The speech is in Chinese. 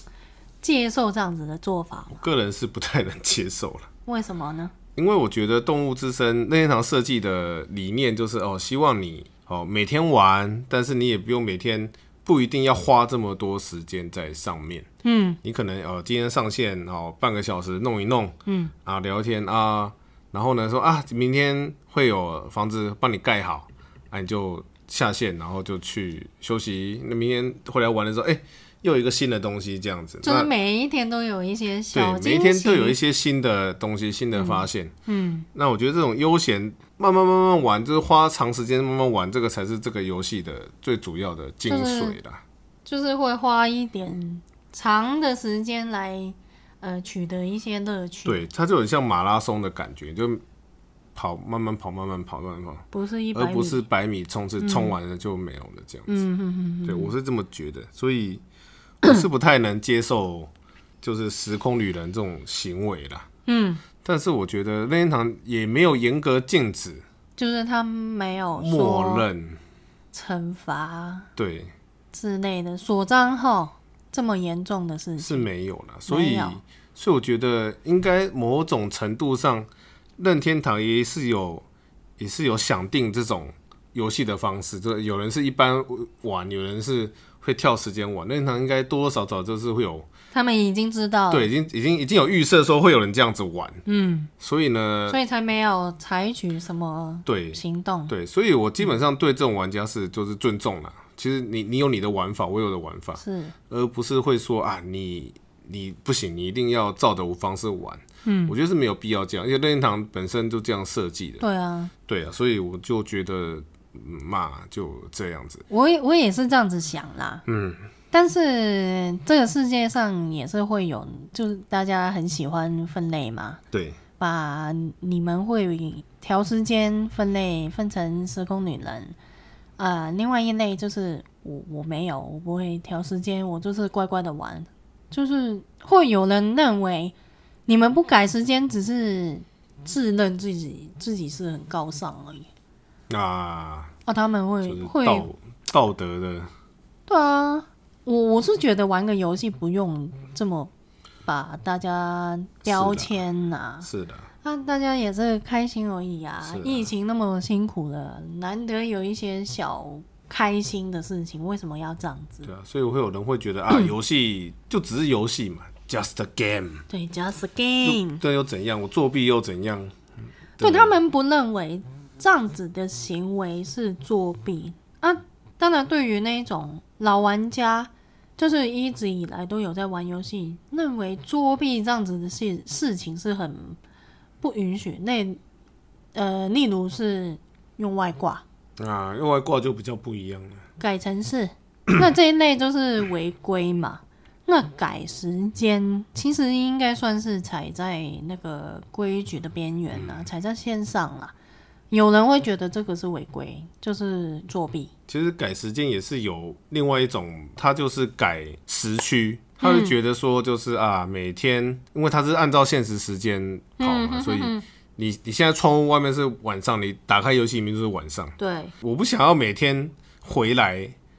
接受这样子的做法我吗？个人是不太能接受了。为什么呢？因为我觉得动物之声任天堂设计的理念就是哦，希望你哦每天玩，但是你也不用每天不一定要花这么多时间在上面。嗯，你可能哦今天上线哦半个小时弄一弄，嗯啊聊天啊，然后呢说啊明天会有房子帮你盖好，啊你就下线，然后就去休息。那明天回来玩的时候，哎、又有一个新的东西这样子，就是那每一天都有一些小对每一惊天喜，都有一些新的东西、新的发现。嗯那我觉得这种悠闲，慢慢慢慢玩，就是花长时间慢慢玩，这个才是这个游戏的最主要的精髓啦。就是会花一点长的时间来呃取得一些乐趣，，对，它就很像马拉松的感觉，就跑慢慢跑，慢慢跑，慢慢跑，不是一而百不米，是百米冲刺，冲完了就没有了这样子。嗯哼哼对我是这么觉得，所以我是不太能接受就是时空旅人这种行为啦。嗯，但是我觉得任天堂也没有严格禁止、就是他没有默哦说认，惩罚对，之类的锁账号这么严重的事情，是没有啦，所以有所以我觉得应该某种程度上，任天堂也是有也是有想定这种游戏的方式，就是有人是一般玩，有人是会跳时间玩，任天堂应该多多少少就是会有他们已经知道，对，已经已经已经有预设说会有人这样子玩，嗯，所以呢，所以嗯才没有采取什么对行动，对，所以我基本上对这种玩家是就是尊重啦。其实你你有你的玩法，我有我的玩法，是而不是会说啊，你你不行，你一定要照着我方式玩。嗯，我觉得是没有必要这样，因为任天堂本身就这样设计的。对啊，对啊，所以我就觉得嗯嘛就这样子。我也我也是这样子想啦，嗯，但是这个世界上也是会有，就是大家很喜欢分类嘛，对把你们会调时间分类分成时空女人，啊，另外一类就是我我没有，我不会调时间，我就是乖乖的玩，就是会有人认为你们不改时间只是自认自己自己是很高尚而已，那哦，他们会就是会道道德的，对啊，我我是觉得玩个游戏不用这么把大家标签呐、是的，啊，大家也是开心而已啊是啊。疫情那么辛苦了，难得有一些小开心的事情，为什么要这样子？对啊，所以会有人会觉得啊，游戏就只是游戏嘛，just a game，对，just a 又 game。对又怎样？我作弊又怎样？对他们不认为这样子的行为是作弊啊。当然，对于那一种老玩家，就是一直以来都有在玩游戏，认为作弊这样子的事事情是很不允许。那呃，例如是用外挂啊，用外挂就比较不一样了。改程式， 那这一类就是违规嘛。那改时间其实应该算是踩在那个规矩的边缘啦，踩在线上啦。有人会觉得这个是违规，就是作弊。其实改时间也是有另外一种，他就是改时区，他会觉得说就是啊，嗯每天因为他是按照现实时间跑嘛，嗯所以你你现在窗户外面是晚上，你打开游戏里面就是晚上。对，我不想要每天回来，